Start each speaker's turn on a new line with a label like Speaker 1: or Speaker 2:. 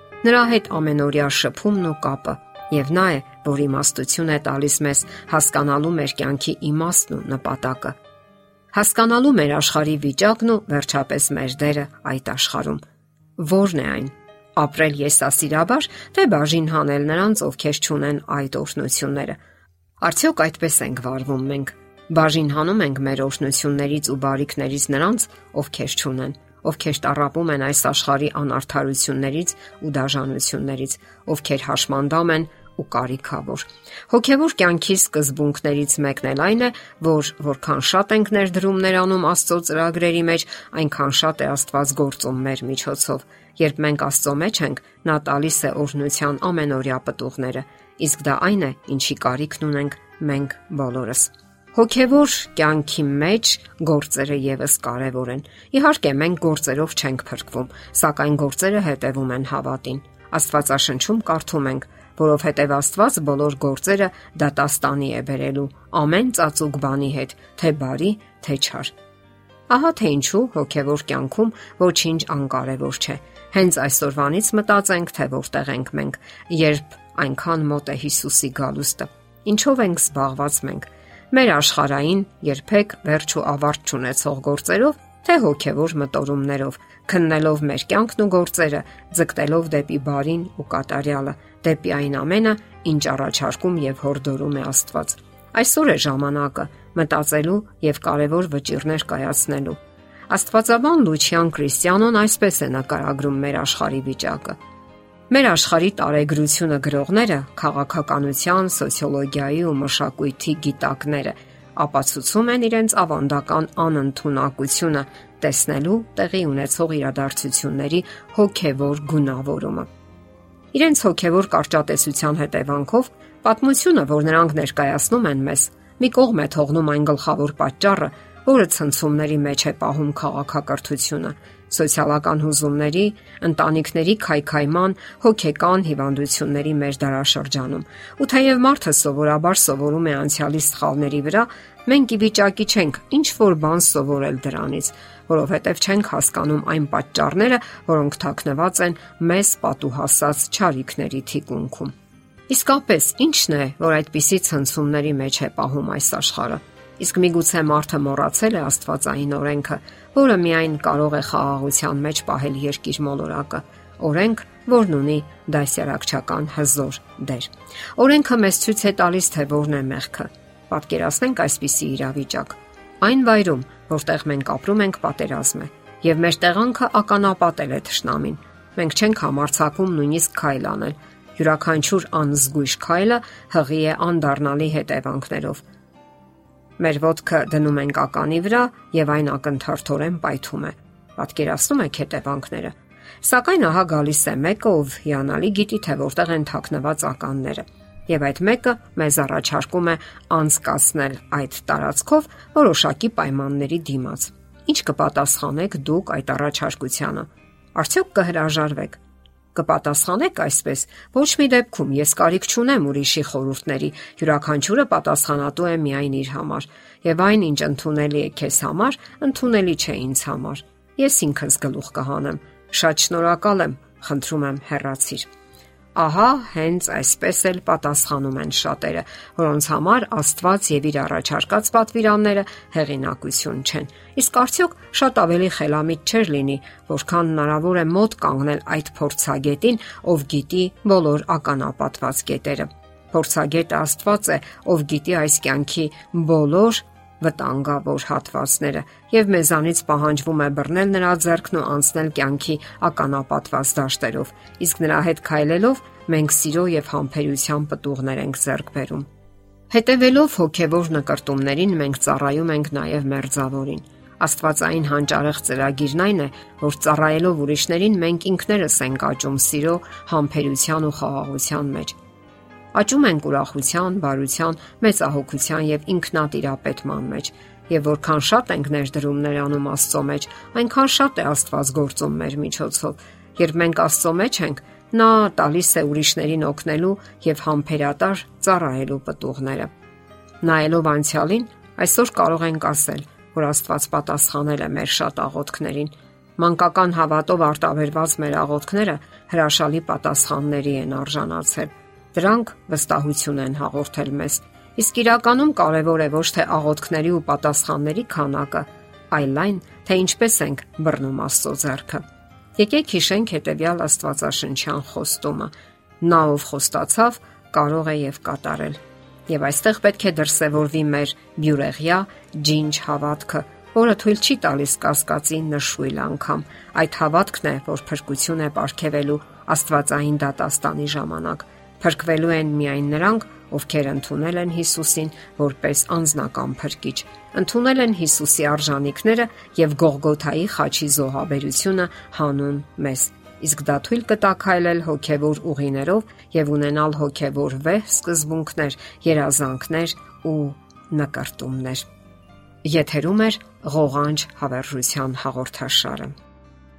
Speaker 1: Նրա հետ ամենօրյա շփումն ու կապը եւ նա է, որ իմաստություն է տալիս մեզ հասկանալու մեր կյանքի իմաստն ու նպատակը։ Հասկանալու մեր աշխարհի վիճակն ու վերջապես մեր դերը այդ աշխարհում։ Որն է այն։ Ապրել եսասիրաբար, թե բաժին հանել նրանց, ովքեր ճունեն այդ օրհնությունները։ Արդյոք այդպես ենք վարվում մենք բաժին հանում ենք մեր օրհնություններից ու բարիքներից նրանց, ովքեր ճունեն, ովքեր տարապում են այս աշխարհի անարթարություններից ու դաժանություններից, ովքեր հաշմանդամ են ու կարիքավոր։ Հոգևոր կյանքի սկզբունքներից մեկն էլ այն է, որ որքան շատ ենք ներդրումներ անում Աստծո ծրագրերի մեջ, այնքան շատ է Աստված գործում մեր միջոցով։ Երբ մենք Աստծո մեջ ենք, նա տալիս է օրհնության ամենօրյա պտուղները, իսկ դա այն է, ինչի կարիքն ունենք մենք բոլորս։ Հոգևոր կյանքի մեջ գործերը եւս կարեւոր են։ Իհարկե, մենք գործերով չենք փրկվում, սակայն գործերը հետևում են հավատին։ Աստվածաշնչում կարդում ենք, որովհետև Աստված բոլոր գործերը դատաստանի է բերելու ամեն ծածուկ բանի հետ, թե բարի, թե չար։ Ահա թե ինչու հոգևոր կյանքում ոչինչ անկարևոր չէ։ Հենց այսօրվանից մտածենք, թե որտեղ ենք մենք, երբ այնքան մոտ է Հիսուսի գալուստը։ Ինչով ենք զբաղված մենք մեր աշխարհային երբեք վերջ ու ավարտ չունեցող գործերով, թե հոգևոր մտորումներով, քննելով մեր կյանքն ու գործերը, ձգտելով դեպի բարին ու կատարյալը, դեպի այն ամենը, ինչ առաջարկում եւ հորդորում է Աստված։ Այսօր է ժամանակը մտածելու եւ կարևոր վճիրներ կայացնելու։ Աստվածաբան Լուչիան Քրիստիանոն այսպես է նկարագրում մեր աշխարհի վիճակը։ Մեր աշխարհի տարեգրությունը գրողները, քաղաքականության, սոցիոլոգիայի ու մշակույթի գիտակները ապացուցում են իրենց ավանդական անընդունակությունը տեսնելու տեղի ունեցող իրադարձությունների հոգևոր գունավորումը։ Իրենց հոգևոր կարճատեսության հետևանքով պատմությունը, որ նրանք ներկայացնում են մեզ, մի կողմ է թողնում այն գլխավոր պատճառը, որը ցնցումների մեջ է պահում քաղաքակրթությունը, սոցիալական հուզումների, ընտանիքների քայքայման, հոգեկան հիվանդությունների մեր դարաշրջանում։ Ու թեև մարդը սովորաբար սովորում է անցյալի սխալների վրա, մենք ի վիճակի չենք ինչ որ բան սովորել դրանից, որովհետև չենք հասկանում այն պատճառները, որոնք թաքնված են մեզ պատուհասած ճարիքների թիկունքում։ Իսկապես, ի՞նչն է, որ այդպիսի ցնցումների մեջ է պահում այս աշխարհը։ Իսկ միգուցե մարդը մոռացել է Աստվածային օրենքը, որը միայն կարող է խաղաղության մեջ պահել երկիր մոլորակը։ Օրենք, որն ունի դասյարակչական հզոր դեր։ Օրենքը մեզ ցույց է տալիս, թե որն է մեղքը։ Պատկերացնենք այսպիսի իրավիճակ։ Այն վայրում, որտեղ մենք ապրում ենք, պատերազմ է, եւ մեր տեղանքը ականապատել է ճշնամին։ Մենք չենք համարցակում նույնիսկ քայլ անել։ Յուրաքանչյուր անզգույշ քայլը հղի է անդառնալի հետևանքներով Մեր ոդկը դնում ենք ականի վրա եւ այն ակնթարթորեն պայթում է։ Պատկերացնում եք հետևանքները։ Սակայն ահա գալիս է մեկը, ով հիանալի գիտի թե որտեղ են թաքնված ականները։ Եվ այդ մեկը մեզ առաջարկում է անցկացնել այդ տարածքով որոշակի պայմանների դիմաց։ Ինչ կպատասխանեք դուք այդ առաջարկությանը։ Արդյոք կհրաժարվեք կպատասխանեք այսպես։ Ոչ մի դեպքում ես կարիք չունեմ ուրիշի խորհուրդների։ Յուրաքանչյուրը պատասխանատու է միայն իր համար, եւ այն ինչ ընդունելի է քեզ համար, ընդունելի չէ ինձ համար։ Ես ինքս գլուխ կհանեմ։ Շատ շնորհակալ եմ, խնդրում եմ հեռացիր։ Ահա հենց այսպես էլ պատասխանում են շատերը, որոնց համար Աստված եւ իր առաջարկած պատվիրանները հեղինակություն չեն։ Իսկ արդյոք շատ ավելի խելամիտ չէր լինի, որքան հնարավոր է մոտ կանգնել այդ փորձագետին, ով գիտի բոլոր ականապատված կետերը։ Փորձագետը Աստված է, ով գիտի այս կյանքի բոլոր վտանգավոր հատվածները եւ մեզանից պահանջվում է բռնել նրա ձեռքն ու անցնել կյանքի ականապատված դաշտերով իսկ նրա հետ քայլելով մենք սիրո եւ համբերության պտուղներ ենք ձեռք բերում հետևելով հոգեվոր նկարտումներին մենք ծառայում ենք նաեւ մերձավորին Աստվածային հանճարեղ ծրագիրն այն է, որ ծառայելով ուրիշներին մենք ինքներս ենք աճում սիրո, համբերության ու խաղաղության մեջ աճում ենք ուրախության, բարության, մեծահոգության եւ ինքնատիրապետման մեջ։ Եվ որքան շատ ենք ներդրումներ անում Աստծո մեջ, այնքան շատ է Աստված գործում մեր միջոցով։ Երբ մենք Աստծո մեջ ենք, նա տալիս է ուրիշներին օգնելու եւ համբերատար ծառայելու պտուղները։ Նայելով անցյալին, այսօր կարող ենք ասել, որ Աստված պատասխանել է մեր շատ աղոթքներին։ Մանկական հավատով արտաբերված մեր աղոթքները հրաշալի պատասխանների են արժանացել։ Դրանք վստահություն են հաղորդել մեզ։ Իսկ իրականում կարևոր է ոչ թե աղոթքների ու պատասխանների քանակը, այլ այն, թե ինչպես ենք բռնում Աստծո ձեռքը։ Եկեք հիշենք հետեւյալ Աստվածաշնչյան խոստումը. Նա ով խոստացավ, կարող է եւ կատարել։ Եվ այստեղ պետք է դրսևորվի մեր բյուրեղյա ջինջ հավատքը, որը թույլ չի տալիս կասկածի նշույլ անգամ։ Այդ հավատքն է, որ փրկություն է ապարգևելու Աստվածային դատաստանի ժամանակ Փրկվելու են միայն նրանք, ովքեր ընդունել են Հիսուսին որպես անznական փրկիչ։ Ընդունել են Հիսուսի արժանինքները եւ Գողգոթայի խաչի զոհաբերությունը հանուն մեզ։ Իսկ դա թույլ կտա քայլել հոգևոր ուղիներով եւ ունենալ հոգևոր վեհ սկզբունքներ, երազանքներ ու նկարտումներ։ Եթերում է ղողանջ հավերժության հաղորդաշարը։